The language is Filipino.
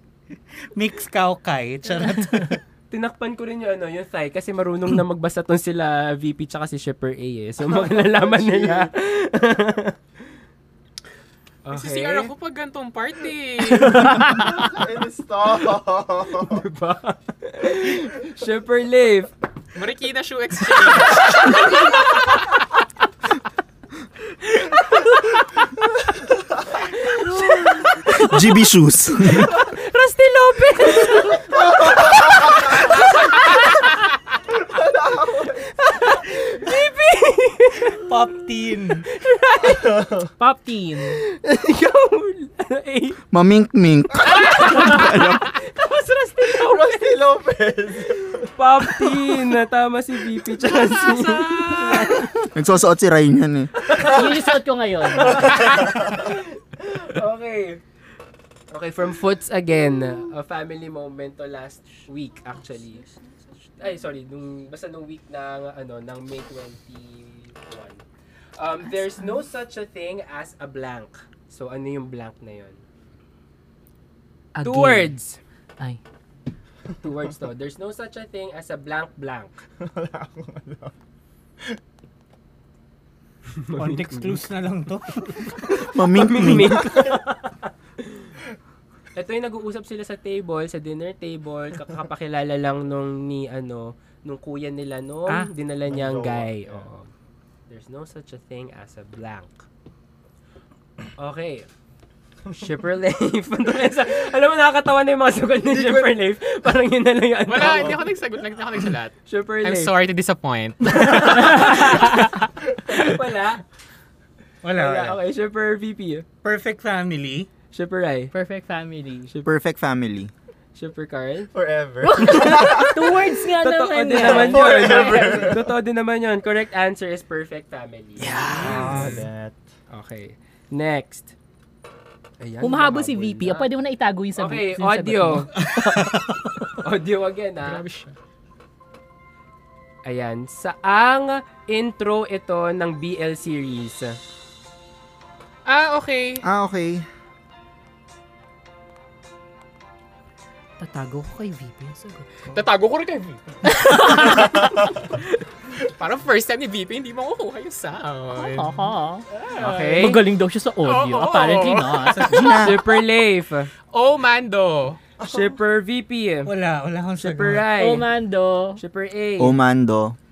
Mix Kaukay. Charot. tinakpan ko rin yung ano, yung thigh kasi marunong na magbasa tong sila VP tsaka si Shipper A eh. So maglalaman nila. Kasi okay. CR ako pag gantong party. And stop! Diba? Shipper Leif. Marikina Shoe Exchange. GB Shoes. Rusty Lopez. Pop teen. Pop teen. Ikaw. eh, Mamink Mink. Tapos Rusty Lopez. Rusty Lopez! Pop teen. Tama si VP tsaka si... Nagsusuot si Ryan yan eh. Yun yung suot ko ngayon. okay. Okay, from Foots again. A family moment to last week actually. Ay, sorry, nung basta nung week ng ano ng May 21. Um, there's no such a thing as a blank. So ano yung blank na yon? Two words. Ay. Two words to. There's no such a thing as a blank blank. Wala akong alam. Context clues na lang to. Mamink Mink. Ito yung nag-uusap sila sa table, sa dinner table, kakapakilala lang nung ni ano, nung kuya nila nung Ah. dinala niyang jowa, guy. yeah. Oo. There's no such a thing as a blank. Okay. Shipper Leif. Ano kaya sa- Alam mo, nakakatawa na yung mga sagot ni Shipper Leif. Parang yun na lang yung ano. Wala, hindi ako nagsagot. Hindi ako nagsalat. Shipper I'm Leif. sorry to disappoint. Wala. Wala, Wala. Okay, Shipper VP. Perfect family. Shipper Rai. Perfect family. Perfect Family. Shipper Carl. Forever. Two words nga Totoo naman. din eh. naman yun. Totoo din naman yun. Correct answer is perfect family. Ah, that. Okay. Next. Ayan, Humahabol si humahabol VP. na. O, pwede mo na itago yung sagot. Okay, yung sagot audio. mo. audio again, ha? Grabe siya. Ayan. Saang intro ito ng BL series? Ah, okay. Ah, okay. Tatago ko kay VP yung sagot ko. Tatago ko rin kay VP. Parang first time ni VP, hindi mo kukuha yung sound. Ha, ha. Okay. Magaling daw siya sa audio. Oo. Apparently not. Super Leif. Oh, Mando. Super VP. Wala, wala akong Super sagot. Rai. Oh, Mando. Super A. Omando.